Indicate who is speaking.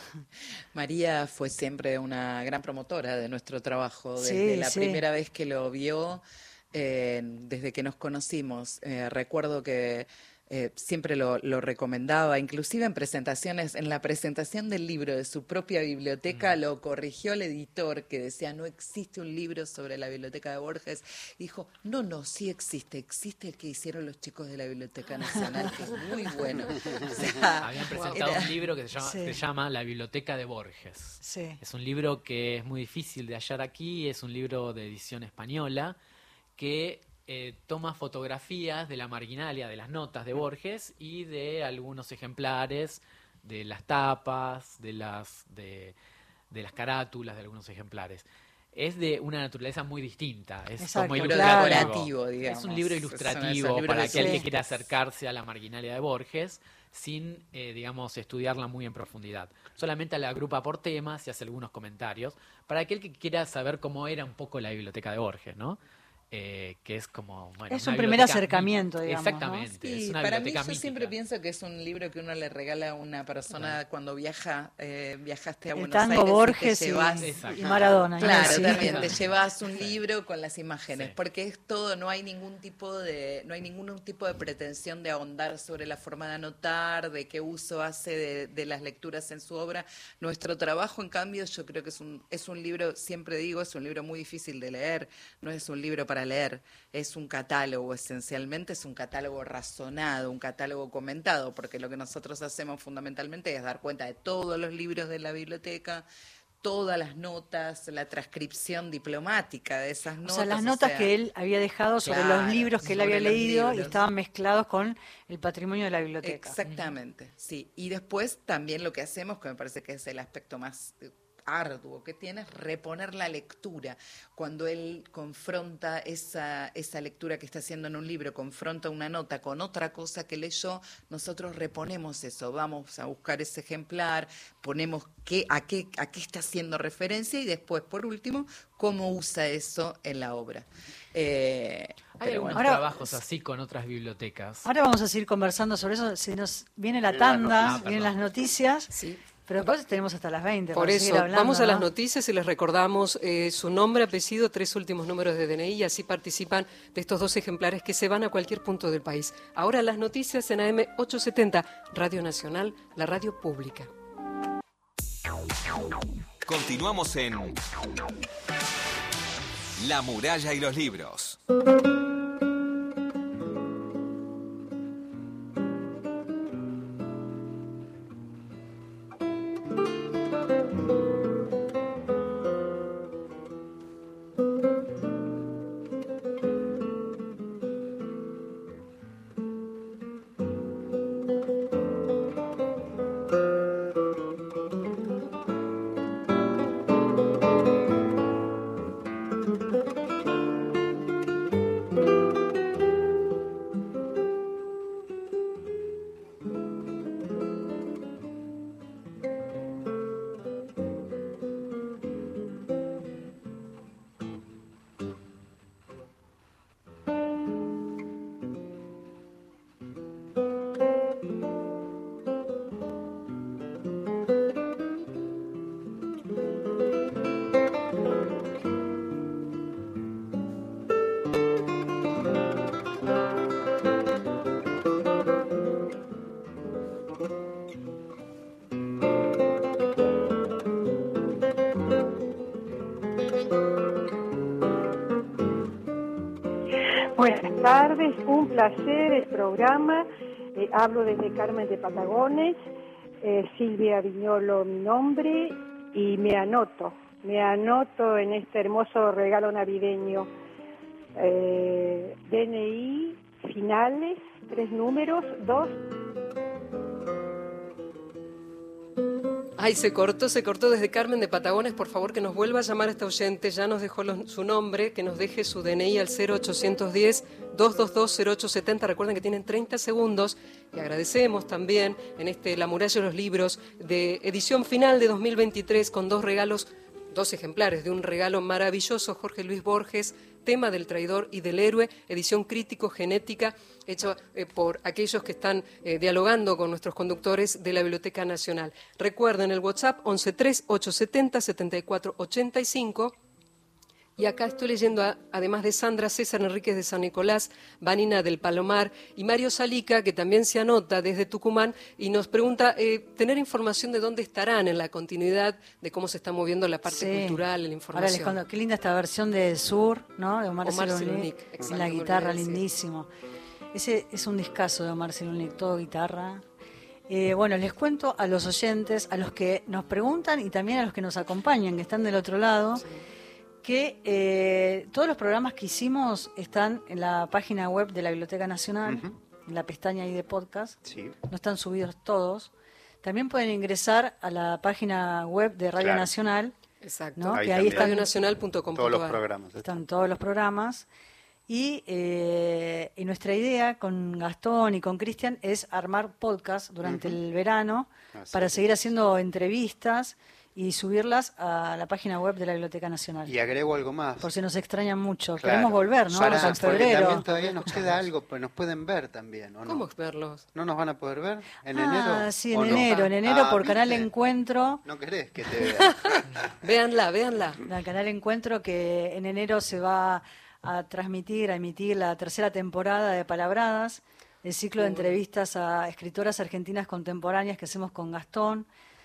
Speaker 1: María fue siempre una gran promotora de nuestro trabajo.
Speaker 2: Sí,
Speaker 1: Desde la
Speaker 2: sí.
Speaker 1: primera vez que lo vio, eh, desde que nos conocimos, eh, recuerdo que eh, siempre lo, lo recomendaba, inclusive en presentaciones, en la presentación del libro de su propia biblioteca, lo corrigió el editor que decía no existe un libro sobre la biblioteca de Borges. Dijo, no, no, sí existe, existe el que hicieron los chicos de la Biblioteca Nacional, que es muy bueno. O sea,
Speaker 3: Habían presentado
Speaker 1: era-
Speaker 3: un libro que se llama,
Speaker 2: Sí.
Speaker 3: se llama La Biblioteca de Borges.
Speaker 2: Sí.
Speaker 3: Es un libro que es muy difícil de hallar aquí, es un libro de edición española que eh, toma fotografías de la marginalia, de las notas de Borges y de algunos ejemplares de las tapas, de las, de, de las carátulas de algunos ejemplares. Es de una naturaleza muy distinta, es
Speaker 2: Exacto,
Speaker 3: como
Speaker 1: libro
Speaker 2: claro.
Speaker 3: ilustrativo.
Speaker 1: decorativo, digamos.
Speaker 3: Es un libro
Speaker 1: es
Speaker 3: ilustrativo para aquel que quiera acercarse a la marginalia de Borges sin, eh, digamos, estudiarla muy en profundidad. Solamente la agrupa por temas y hace algunos comentarios para aquel que quiera saber cómo era un poco la biblioteca de Borges, ¿no? Eh, que es como... Bueno,
Speaker 2: Es un primer acercamiento,
Speaker 3: mi-
Speaker 2: digamos, ¿no?
Speaker 3: Exactamente.
Speaker 1: Sí,
Speaker 3: es una
Speaker 1: para mí yo
Speaker 3: mítica.
Speaker 1: siempre pienso que es un libro que uno le regala a una persona cuando viaja, eh, viajaste a
Speaker 2: El
Speaker 1: Buenos
Speaker 2: tango
Speaker 1: Aires
Speaker 2: Borges
Speaker 1: y te llevas
Speaker 2: y Maradona.
Speaker 1: Claro,
Speaker 2: Sí.
Speaker 1: también te llevas un libro con las imágenes,
Speaker 3: Sí.
Speaker 1: porque es todo, no hay ningún tipo de, no hay ningún tipo de pretensión de ahondar sobre la forma de anotar, de qué uso hace de, de las lecturas en su obra. Nuestro trabajo, en cambio, yo creo que es un, es un libro, siempre digo, es un libro muy difícil de leer, no es un libro para leer, es un catálogo, esencialmente es un catálogo razonado, un catálogo comentado, porque lo que nosotros hacemos fundamentalmente es dar cuenta de todos los libros de la biblioteca, todas las notas, la transcripción diplomática de esas
Speaker 2: O
Speaker 1: notas.
Speaker 2: sea, las notas
Speaker 1: sea,
Speaker 2: que él había dejado sobre
Speaker 1: Claro,
Speaker 2: los libros que él había leído y estaban mezclados con el patrimonio de la biblioteca.
Speaker 1: Exactamente, sí. Y después también lo que hacemos, que me parece que es el aspecto más eh, arduo que tiene, es reponer la lectura. Cuando él confronta esa, esa lectura que está haciendo en un libro, confronta una nota con otra cosa que leyó, nosotros reponemos eso, vamos a buscar ese ejemplar, ponemos qué, a, qué, a qué está haciendo referencia y después, por último, cómo usa eso en la obra. Eh,
Speaker 3: Hay algunos
Speaker 1: bueno.
Speaker 2: Ahora-
Speaker 3: trabajos así con otras bibliotecas.
Speaker 2: Ahora vamos a seguir conversando sobre eso. Se nos viene la tanda, vienen las noticias,
Speaker 4: Sí.
Speaker 2: Pero después tenemos hasta las 20.
Speaker 4: Por eso,
Speaker 2: hablando,
Speaker 4: vamos a las
Speaker 2: ¿no?
Speaker 4: noticias y les recordamos eh, su nombre, apellido, tres últimos números de DNI y así participan de estos dos ejemplares que se van a cualquier punto del país. Ahora las noticias en AM 870, Radio Nacional, la radio pública.
Speaker 5: Continuamos en La muralla y los libros.
Speaker 6: Tardes, un placer el programa. Eh, hablo desde Carmen de Patagones, eh, Silvia Viñolo mi nombre y me anoto, me anoto en este hermoso regalo navideño. Eh, DNI finales, tres números, dos
Speaker 4: Ay, se cortó, se cortó desde Carmen de Patagones. Por favor, que nos vuelva a llamar a esta oyente. Ya nos dejó su nombre, que nos deje su DNI al 0810-222-0870. Recuerden que tienen 30 segundos. Y agradecemos también en este La muralla de los libros de edición final de 2023 con dos regalos, dos ejemplares de un regalo maravilloso, Jorge Luis Borges, tema del traidor y del héroe, edición crítico genética, hecha eh, por aquellos que están eh, dialogando con nuestros conductores de la Biblioteca Nacional. Recuerden el WhatsApp 113-870-7485. Y acá estoy leyendo, a- además de Sandra, César Enríquez de San Nicolás, Vanina del Palomar y Mario Salica, que también se anota desde Tucumán y nos pregunta eh, tener información de dónde estarán en la continuidad de cómo se está moviendo la parte
Speaker 2: Sí.
Speaker 4: cultural, la
Speaker 2: Ahora
Speaker 4: información.
Speaker 2: cuento, qué linda esta versión de Sur, ¿no? De Omar,
Speaker 4: Omar
Speaker 2: Zelunic,
Speaker 4: Zelunic,
Speaker 2: en la guitarra, lindísimo. Ese es un discazo de Omar Zelunic, todo guitarra. Eh, bueno, les cuento a los oyentes, a los que nos preguntan y también a los que nos acompañan, que están del otro lado, que eh, todos los programas que hicimos están en la página web de la Biblioteca Nacional, en la pestaña ahí de podcast.
Speaker 7: Sí.
Speaker 2: no están subidos todos. También pueden ingresar a la página web de Radio
Speaker 7: Claro.
Speaker 2: Nacional,
Speaker 4: Exacto.
Speaker 2: ¿no?
Speaker 7: Ahí
Speaker 2: que ahí
Speaker 7: también.
Speaker 2: están,
Speaker 4: Radionacional.com.
Speaker 7: Todos los programas.
Speaker 2: están todos los programas. Y, eh, y nuestra idea con Gastón y con Cristian es armar podcast durante el verano
Speaker 7: Así
Speaker 2: para
Speaker 7: es.
Speaker 2: seguir haciendo entrevistas y subirlas a la página web de la Biblioteca Nacional.
Speaker 7: Y agrego algo más.
Speaker 2: Por si nos extrañan mucho.
Speaker 7: Claro.
Speaker 2: Queremos volver, ¿no?
Speaker 7: Para-
Speaker 2: en febrero.
Speaker 7: también todavía nos queda algo, pues nos pueden ver también, ¿o no?
Speaker 4: ¿Cómo verlos?
Speaker 7: ¿No nos van a poder ver en
Speaker 2: ah,
Speaker 7: enero?
Speaker 2: sí, en enero. En enero
Speaker 7: Ah,
Speaker 2: por Canal. Encuentro.
Speaker 7: No querés que te vean.
Speaker 4: Véanla, véanla.
Speaker 2: La Canal Encuentro que en enero se va a transmitir, a emitir la tercera temporada de Palabradas, el ciclo de entrevistas a escritoras argentinas contemporáneas que hacemos con Gastón.